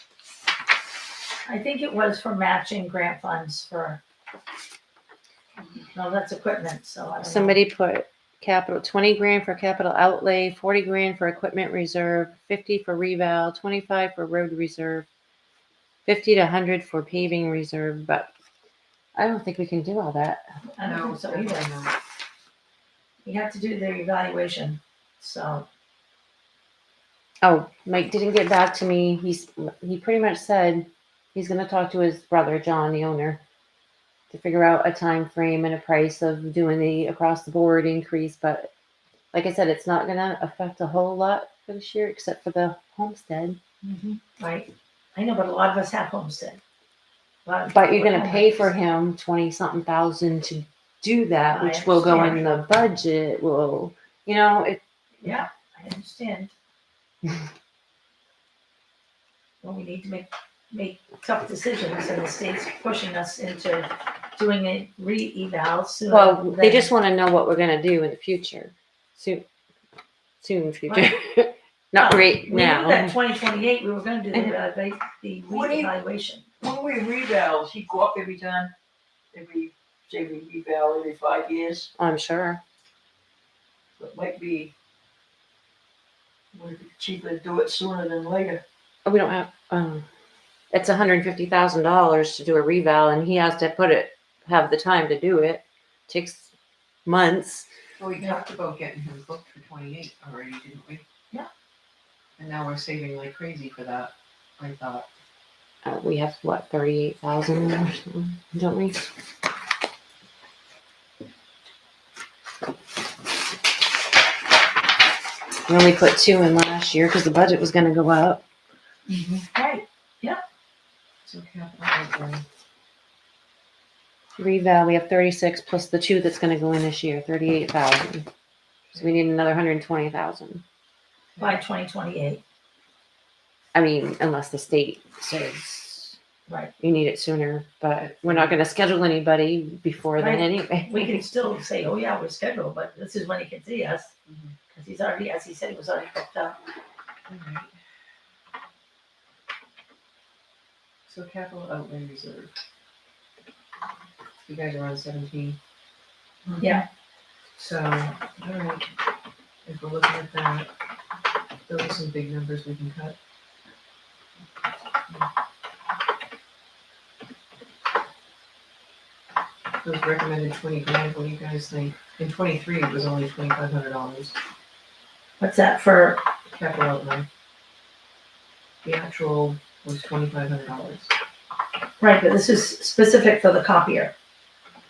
I think it was for matching grant funds for, no, that's equipment, so I don't know. Somebody put capital, twenty grand for capital outlay, forty grand for equipment reserve, fifty for reval, twenty-five for road reserve, fifty to hundred for paving reserve, but I don't think we can do all that. I don't think so either. You have to do the evaluation, so, Oh, Mike didn't get back to me. He's, he pretty much said he's gonna talk to his brother, John, the owner, to figure out a time frame and a price of doing the across the board increase, but like I said, it's not gonna affect a whole lot for this year, except for the homestead. Mm-hmm. right, I know, but a lot of us have homestead. A lot of But you're people gonna have pay for homestead. him twenty something thousand to do that, I which will go in the budget, will, you know, it, Yeah, I understand. Well, we need to make, make tough decisions, and the state's pushing us into doing a re-eval sooner. well, they than- just wanna know what we're gonna do in the future, soon, soon future. Not right We knew that now. twenty twenty-eight, we were gonna do the, evalu- the What do you- reevaluation. When we revals, he go up every time, every, say we reval every five years, I'm sure. so it might be. Would it be cheaper to do it sooner than later? We don't have, um, it's hundred and fifty thousand dollars to do a reval and he has to put it, have the time to do it. Takes months. Well, we talked about getting him booked for twenty-eight already, didn't we? Yeah. And now we're saving like crazy for that, I thought. Uh, we have what, thirty-eight thousand or something, don't we? We only put two in last year because the budget was gonna go up. Mm-hmm. Right, So capital outlay. Reval, we have thirty-six plus the two that's gonna go in this year, thirty-eight thousand. So we need another hundred and twenty thousand. by twenty twenty-eight, I mean, unless the state says right. you need it sooner, but we're not gonna schedule anybody before then Right. anyway. We can still say, oh yeah, we're scheduled, but this is when he can see us, Mm-hmm. Mhm. because he's already, as he said, he was already booked up. Alright. So capital outlay reserve. You guys are on seventeen. Yeah. So, alright, if we're looking at that, those are some big numbers we can cut. Those recommended twenty grand, what do you guys think? In twenty-three, it was only twenty-five hundred dollars What's that for, capital outlay. The actual was twenty-five hundred dollars, right, but this is specific for the copier,